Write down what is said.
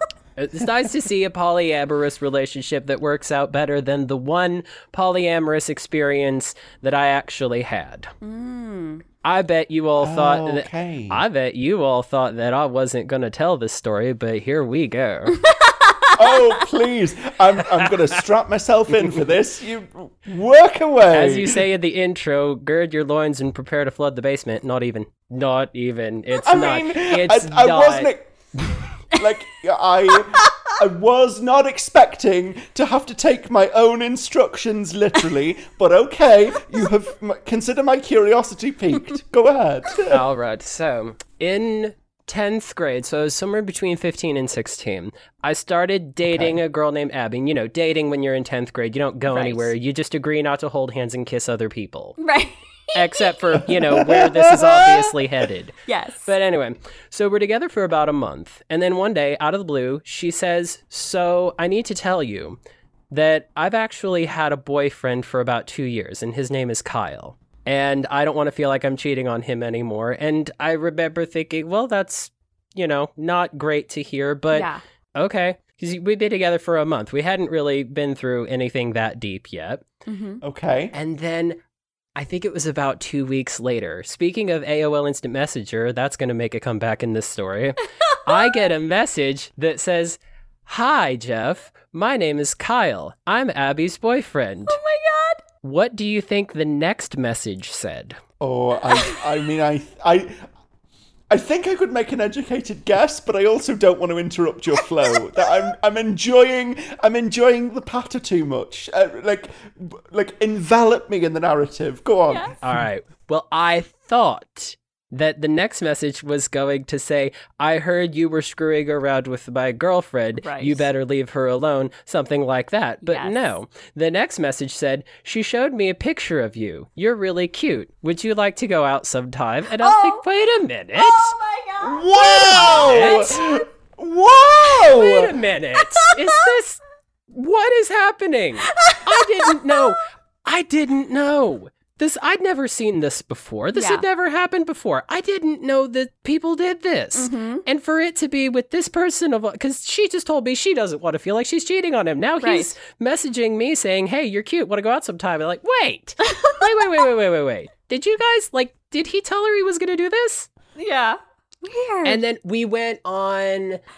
It's nice to see a polyamorous relationship that works out better than the one polyamorous experience that I actually had. Mm. I bet you all thought that okay I bet you all thought that I wasn't going to tell this story, but here we go. oh please i'm, I'm gonna strap myself in for this you work away As you say in the intro, gird your loins and prepare to flood the basement. Not even. Not even. It's I not. mean, it's I, I not. wasn't like I. I was not expecting to have to take my own instructions literally, but okay, you have m- consider my curiosity piqued. Go ahead. All right. So in 10th grade, so I was somewhere between 15 and 16, I started dating a girl named Abby. And, You know, dating when you're in 10th grade, you don't go Right. anywhere. You just agree not to hold hands and kiss other people. Right. Except for, you know, where this is obviously headed. yes. But anyway, so we're together for about a month. And then one day, out of the blue, she says, So I need to tell you that I've actually had a boyfriend for about two years, and his name is Kyle. And I don't want to feel like I'm cheating on him anymore. And I remember thinking, well, that's, you know, not great to hear, but yeah. okay. Because we've been together for a month. We hadn't really been through anything that deep yet. hmm Okay. And then I think it was about two weeks later. Speaking of AOL Instant Messenger, that's going to make a comeback in this story. I get a message that says, Hi, Jeff. My name is Kyle. I'm Abby's boyfriend. Oh my god. What do you think the next message said? Oh, I, I mean, I, I, I think I could make an educated guess, but I also don't want to interrupt your flow. that I'm, I'm enjoying, I'm enjoying the patter too much. Uh, like, like envelop me in the narrative. Go on. Yes. All right. Well, I thought that the next message was going to say, I heard you were screwing around with my girlfriend. Right. You better leave her alone. Something like that. But Yes. no. The next message said, She showed me a picture of you. You're really cute. Would you like to go out sometime? And I Oh. think, wait a minute. Oh my god. Wow! Wow! Wait a minute. Is this. What is happening? I didn't know. I didn't know. This I'd never seen this before. This had never happened before. I didn't know that people did this. Mhm. And for it to be with this person of cuz she just told me she doesn't want to feel like she's cheating on him. Now he's messaging me saying, "Hey, you're cute. Want to go out sometime?" I'm like, "Wait. wait, wait, wait, wait, wait, wait, wait. Did you guys like did he tell her he was going to do this?" Yeah. Weird. And then we went on